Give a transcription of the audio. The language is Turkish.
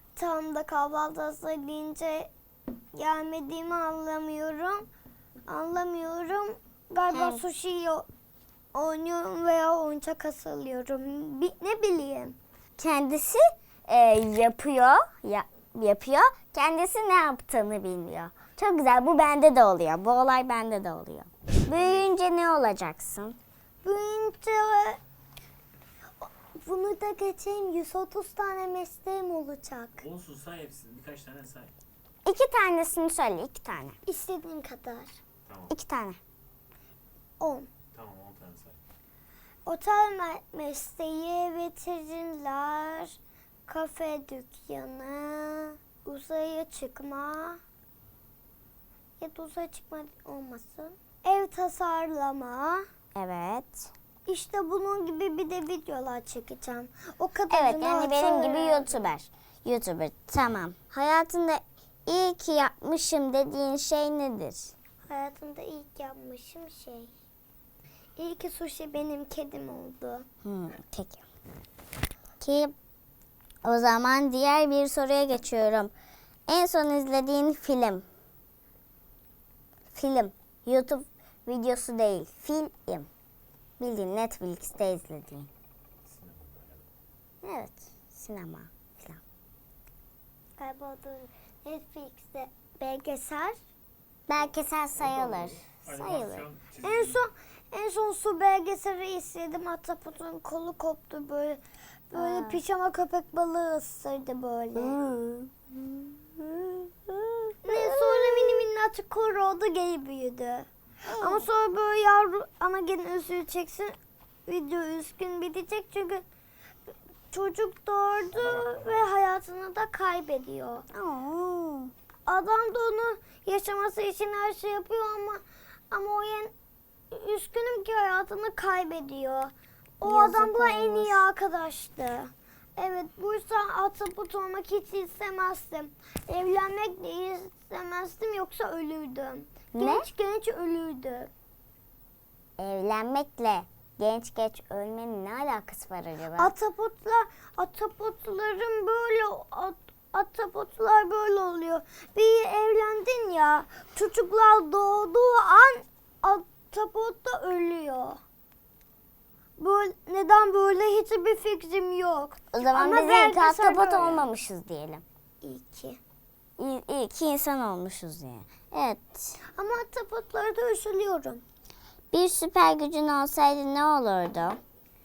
tam da kahvaltı hazır deyince gelmediğimi anlamıyorum. Anlamıyorum. Galiba Evet. sushi oynuyorum veya oyuncak asılıyorum. Ne bileyim. Kendisi e, yapıyor, ya, yapıyor. Kendisi ne yaptığını bilmiyor. Çok güzel. Bu bende de oluyor. Bu olay bende de oluyor. Büyüyünce ne olacaksın? Büyüyünce bunu da geçeyim 130 tane mesleğim olacak. Olsun say hepsini. Birkaç tane say. İki tanesini söyle. iki tane. İstediğin kadar. Tamam. İki tane. 10. Tamam 10 tane say. Otel me- mesleği, veteriner, kafe dükkanı, uzaya çıkma ya da uzaya çıkma olmasın. Ev tasarlama. Evet. İşte bunun gibi bir de videolar çekeceğim. O kadar Evet yani benim gibi YouTuber. YouTuber tamam. Hayatında iyi ki yapmışım dediğin şey nedir? Hayatımda ilk yapmışım şey. İyi ki sushi benim kedim oldu. Hmm, peki. Ki o zaman diğer bir soruya geçiyorum. En son izlediğin film. Film. YouTube videosu değil. Film. Bildiğin Netflix'te izlediğin. Evet. Sinema falan. Galiba o da Netflix'te belgesel. Belgesel sayılır. Sayılır. En son en son su belgeseli izledim. Ahtapotun kolu koptu böyle. Böyle Aa. pijama köpek balığı ısırdı böyle. Ne sonra mini minnacık kuru oldu geri büyüdü. Ama sonra böyle yavru ama gene üzüleceksin. Video üzgün bitecek çünkü çocuk doğurdu ve hayatını da kaybediyor. Oo. Adam da onu yaşaması için her şey yapıyor ama ama o yen üzgünüm ki hayatını kaybediyor. O Yazık adamla en olmuş. iyi arkadaştı. Evet bu yüzden ataput olmak hiç istemezdim. Evlenmek de istemezdim yoksa ölürdüm. Ne? Genç genç ölürdüm. Evlenmekle genç geç ölmenin ne alakası var acaba? Atapotlar, atapotların böyle at, atapotlar böyle oluyor. Bir evlendin ya, çocuklar doğduğu an atapot da ölüyor. Böyle, neden böyle hiçbir fikrim yok. o zaman Ama biz ahtapot böyle. olmamışız diyelim. İyi ki. İyi, iyi ki insan olmuşuz yani. Evet. Ama atapotlara da üzülüyorum. Bir süper gücün olsaydı ne olurdu?